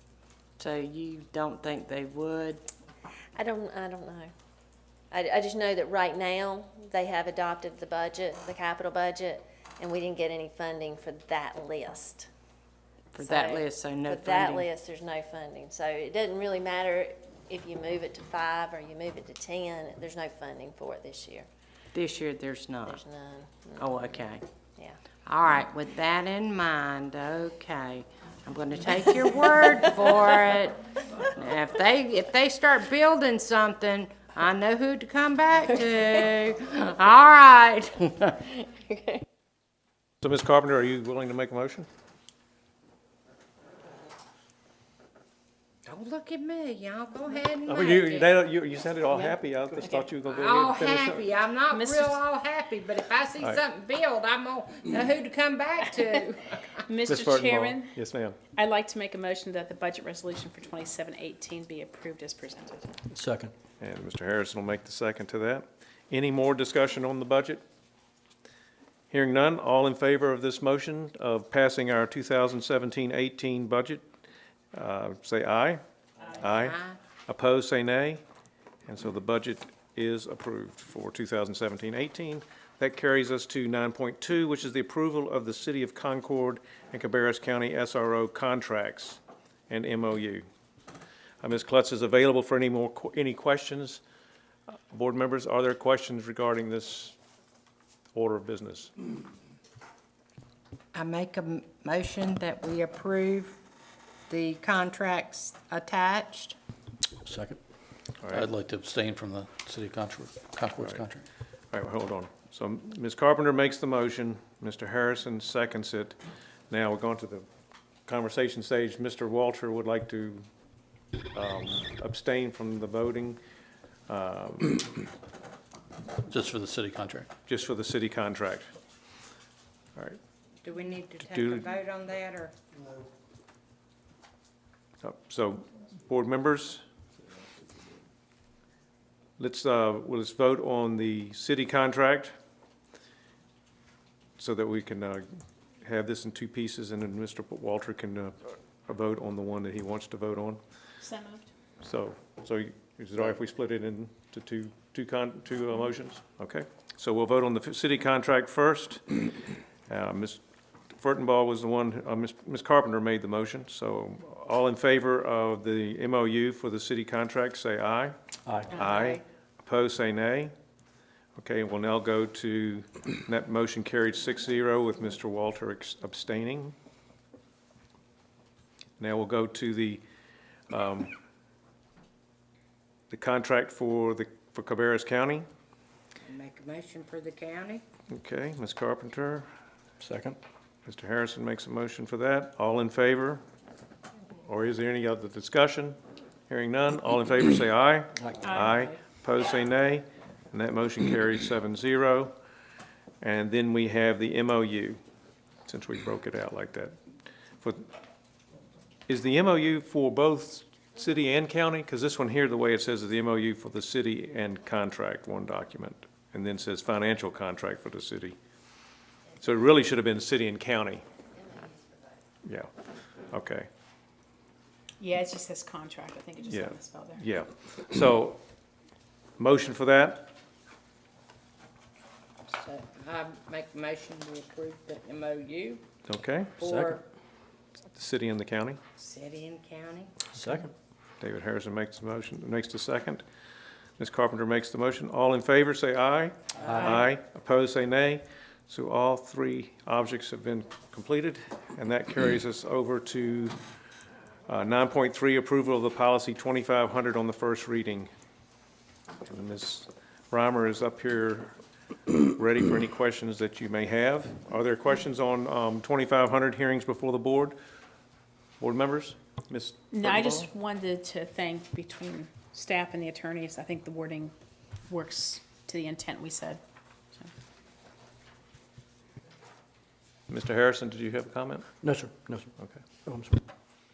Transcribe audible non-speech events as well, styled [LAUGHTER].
So you don't think they would? I don't, I don't know. I, I just know that right now, they have adopted the budget, the capital budget, and we didn't get any funding for that list. For that So- list, so no For that funding. list, there's no funding. So it doesn't really matter if you move it to five or you move it to ten, there's no funding for it this year. This year, there's not. There's none, Oh, okay. yeah. All right, with that in mind, okay, I'm gonna take [LAUGHS] your word for it. Now, if they, if they start building something, I know who to come [LAUGHS] back to. All right. So, Ms. Carpenter, are you willing to make a motion? Don't Oh, look at me, y'all, go ahead and I make mean, Oh, you, it. they, you, you sounded all happy, I just thought you were gonna go All ahead and finish happy, I'm not Mr. real all happy, but if I see right. something build, I'm gonna know who to come back to. [LAUGHS] up. Mr. Chairman, Yes, ma'am. I'd like to make a motion that the budget resolution for 2718 be approved as presented. Second. And Mr. Harrison will make the second to that. Any more discussion on the budget? Hearing none, all in favor of this motion of passing our 2017-18 budget, uh, say aye. Aye. Opposed, say nay. And so the budget is approved for 2017-18. That carries us to 9.2, which is the approval of the City of Concord and Cabarrus County SRO contracts and MOU. Uh, Ms. Klutz is available for any more, que- any questions. Uh, Board members, are there questions regarding this order of business? I make a m- motion that we approve the contracts attached. Second. right. I'd like to abstain from the city of Concord, Concord's contract. All right, well, hold on. So Ms. Carpenter makes the motion, Mr. Harrison seconds it. Now we're going to the conversation stage. Mr. Walter would like to um, abstain from the voting just for the city contract. just for the city contract. All right, Do we need to take Do- a vote on that, or? Uh, So, board members, let's, uh, well, let's vote on the city contract so that we can uh, have this in two pieces, and then Mr. Walter can uh, vote on the one that he wants to vote on. So moved. So, so you- is it all right if we split it into two, two con, two uh, motions? Okay, so we'll vote on the f- city contract first. [CLEARS THROAT] Uh, Ms. Furtenball was the one, uh, Ms. Ms. Carpenter made the motion, so all in favor of the MOU for the city contract, say aye. Aye. Aye. Opposed, say nay. Okay, we'll now go to, [CLEARS THROAT] that motion carried six zero with Mr. Walter ex- abstaining. Now we'll go to the, um, the contract for the, for Cabarrus County. Make a motion for the county? Okay, Ms. Carpenter, Second. Mr. Harrison makes a motion for that. All in favor? Or is there any other discussion? Hearing none, all in favor say aye. Aye. Opposed say nay. And that motion carries seven zero. And then we have the MOU, since we broke it out like that. For- Is the MOU for both city and county? Because this one here, the way it says is the MOU for the city and contract, one document. And then says financial contract for the city. So it really should have been city and county. Yeah, okay, Yeah, it just says contract. I think it just Yeah. got misspelled there. yeah. So, motion for that? So I make a motion to approve the MOU Okay, for the city and the county. city and county. Second. David Harrison makes the motion, makes the second. Ms. Carpenter makes the motion. All in favor, say aye. Aye. Opposed, say nay. So all three objects have been completed, and that carries us over to uh, 9.3, approval of the policy 2500 on the first reading. And Ms. Reimer is up here, ready for any questions that you may have. Are there questions on um, 2500 hearings before the board? Board members? Ms. No, I Furtenbaum? just wanted to thank between staff and the attorneys. I think the wording works to the intent we said. So, Mr. Harrison, did you have a comment? No, sir, no, sir. Okay. Oh, I'm sorry.